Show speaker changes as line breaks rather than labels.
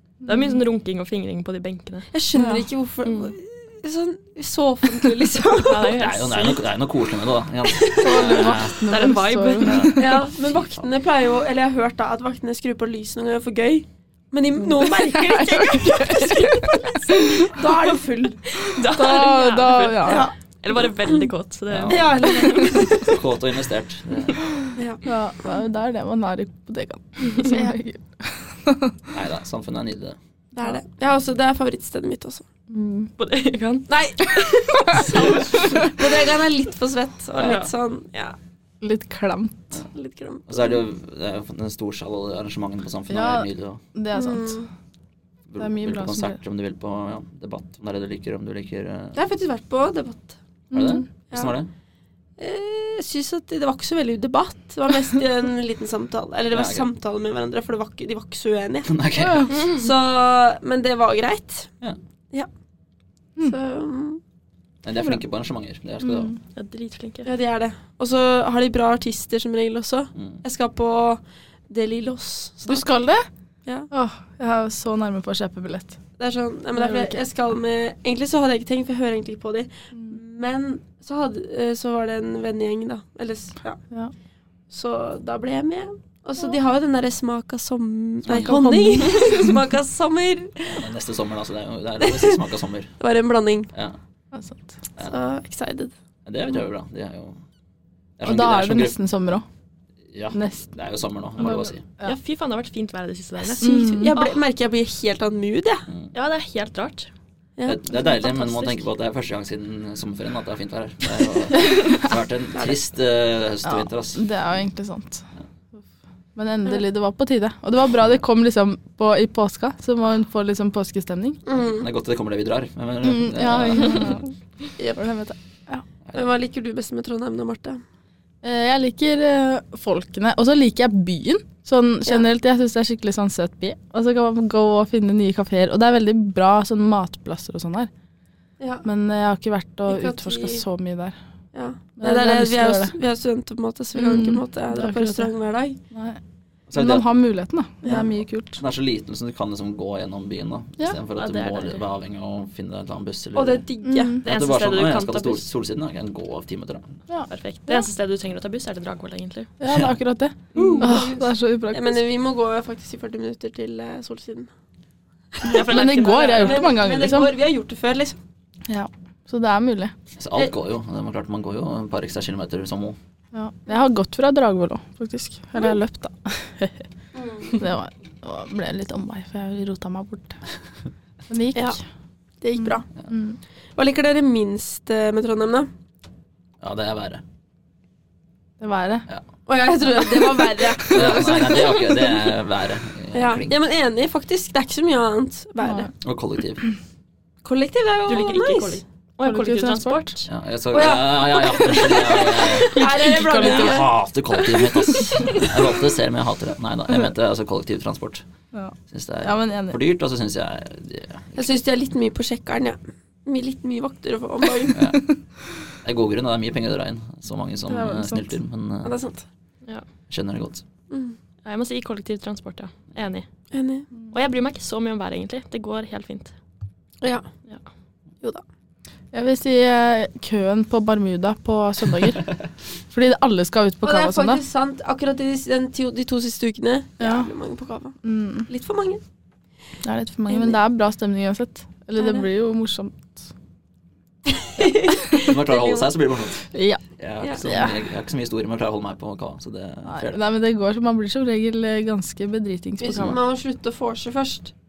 Det er mye sånn runking og fingring på de benkene.
Jeg skjønner
Ja.
ikke hvorfor
Mm.
sånn, Så offentlig, liksom.
Ja,
Det er
det, er
jo
helt
det er
sykt.
noe, det er noe koselig med det, da.
Tåler
Ja.
vaktene
Det er en
våre så-
vibe.
Ja.
Ja, men vaktene pleier jo Eller jeg har hørt da at vaktene skrur på lyset noen ganger for gøy. Men de, nå merker de Mm. ikke engang at de skrur på lyset. Da er du full.
Da er det
Da,
jævlig
da,
fullt.
ja.
Ja.
Eller bare veldig kåt. Så det,
Ja.
Ja, eller,
Kåt og investert. Nei
ja.
ja. Det er det man er i bodegaen. Så
Ja.
det er gøy.
da, samfunnet er nydelig.
Det er det. Jeg har også, altså, det er favorittstedet mitt også.
Mm.
Bodegaen.
Nei! Bodegaen er litt for svett og
Ja.
litt sånn ja,
Litt klemt.
litt grum.
Og så er det jo det er jo en storsal, og arrangementene på Samfunnet
Ja.
er nydelig. Og
Det er sant.
Mm.
du
Det er mye
vil
bra
på
som
konsert, om du vil på ja, debatt, om det er det du liker, om du liker eh,
Det har jeg faktisk vært på debatt.
Er det det?
Mm.
Ja.
Hvordan var det?
Eh, synes at det, det var ikke så veldig debatt. Det var mest en liten samtale. Eller det var
Ja, ok.
samtale med hverandre, for det var ikke, de var ikke så uenige.
Nei, ok.
Ja.
Så, men det var greit.
Ja.
Mm.
Så, mm,
Nei, de er flinke på arrangementer. Det skal du ha.
Mm.
Ja, dritflinke.
ja, de er det. Og så har de bra artister som regel også.
Mm.
Jeg skal på Deli Los.
Du skal det?
Ja.
Åh, jeg er så nærme på å kjøpe billett.
Det er sånn, nei, men det er fordi jeg skal med Egentlig så hadde jeg ikke tenkt, for jeg hører egentlig ikke på de.
Mm.
Men så, hadde, eh, så var det en vennegjeng, da. Eller, s- ja.
Ja.
Så da ble jeg med. Og så de har jo den derre smak av som... Nei,
Smak av
honning! smak av sommer! Det
Ja, men Neste sommer, da. Så det er jo det er det siste smak av sommer.
var en blanding.
Ja.
Det er sant.
Så excited.
Mm.
Ja, Det vet jeg jo bra. De er jo det
Og
sånn-
da
det
er det
sånn gruppe-
nesten sommer òg.
Ja,
Nesten.
det er jo sommer nå, må jeg bare si.
Ja.
Ja, fy faen, det har vært fint vær de siste dagene.
Sykt.
Mm.
Jeg ble, merker jeg blir helt annen mood, jeg.
Ja, det er helt rart.
Ja.
Det, det er deilig, men man må
Fantastisk.
tenke på at det er første gang siden sommerferien at det er fint vær her. Det er jo- det har vært en trist eh, høst og vinter, ass.
det er jo egentlig sant. Men endelig, det var på tide. Og det var bra det kom liksom på, i påska, så man får liksom påskestemning.
Mm.
Det er godt at det kommer det vi drar. Men,
Mm, ja, ja.
Jep.
For helvete.
Men Hva liker du best med Trondheim nå, Marte?
Eh, Jeg liker eh, folkene, og så liker jeg byen. Sånn generelt, Jeg syns det er skikkelig sånn søt by. Og så kan man gå og finne nye kafeer. Og det er veldig bra sånn matplasser og sånn her.
Ja.
Men eh, jeg har ikke vært og
Ikke at
utforska
vi-
så mye der.
ja. Nei, det
Men
er
jeg har
det.
lyst
Vi
til å
er, jo
gjøre
s- vi er studenter, på en måte, så vi kan
Mm.
ikke på en måte
Det er
dra på
akkurat
restaurant hver dag.
Nei.
Så er
Men
det
man har muligheten, da. Det
Ja.
er mye kult.
Den er så liten, så du kan liksom gå gjennom byen. da
Ja,
Istedenfor
ja,
at
det er
du må
deilig.
være avhengig av å finne en eller annen buss. Eller,
Og det digger jeg.
Mm.
Det
At
eneste
bare sånn,
stedet
«Å,
du
jeg
kan
skal
ta
til Sol-
buss.
Solsiden, da. Jeg kan gå av ti minutter. da.
Perfekt. Det eneste stedet du trenger å ta buss, er til Dragvoll, egentlig.
Ja, det er akkurat det. Mm.
Uh.
Åh, det er så
Jeg
upraktisk.
mener, vi må gå faktisk i 40 minutter til eh, Solsiden.
Ja, for
Men
er
det
ikke-
går, jeg har gjort det mange ganger,
Men det
liksom.
går, vi har gjort det før, liksom.
Ja. Så det er mulig.
Så alt går jo. Det er klart Man går jo et par ekstra kilometer som må.
Ja. Jeg har gått fra Dragvoll òg, faktisk. Eller jeg har løpt, da.
Mm.
Det var, det ble litt omvei, for jeg rota meg bort. Men det gikk.
Ja. Det gikk bra.
Mm.
Hva liker dere minst eh, med Trondheim, da?
Ja, det er været.
Det været.
Å ja, jeg trodde det var verre.
Det er, nei, nei, det er ikke det. er været.
Ja.
Kling.
ja, men enig, faktisk. Det er ikke så mye annet. Været.
Og kollektiv.
Kollektiv er jo
Du liker ikke
nice.
kollektiv. Og kollektivtransport.
Kollektivtransport.
Ja, jeg, så,
Å,
ja,
ja.
ja, ja.
Her
Jeg,
er det
jeg, jeg
blanding.
hater kollektivet mitt, ass. Jeg valgte selv, men jeg hater det. Nei da, jeg mente altså kollektivtransport.
Ja.
Syns det er
Ja, men enig.
for dyrt, og så syns jeg det,
Jeg syns de er litt mye på sjekkeren, jeg. Ja. Litt mye vakter å få om dagen.
ja. Det er god grunn, og det er mye penger å dra inn. Så mange som
Det er veldig
eh,
sant.
snylter, men
Ja,
eh,
det er sant.
skjønner det godt.
Ja, jeg må si kollektivtransport, ja. Enig.
Enig.
Og jeg bryr meg ikke så mye om været, egentlig. Det går helt fint.
Ja.
Ja.
Jo da.
Jeg vil si eh, køen på Barmuda på søndager. Fordi alle skal ut på
Og det
kava
er
søndag.
faktisk sant. Akkurat i den, ti- de to siste ukene
Ja.
jævlig mange på kava.
Mm,
Litt for mange.
det er litt for mange, men det er bra stemning uansett.
Er
Eller det
det?
blir jo morsomt.
Hvis man klarer å holde seg, så blir det morsomt.
Ja.
Jeg har
Ja.
ikke så, jeg, jeg har ikke så mye historie, men jeg klarer å holde meg på kava. Så det
Nei,
det er det.
nei, men det går så Man blir som regel eh, ganske bedritings på
Hvis man
kava.
må slutte å forse først.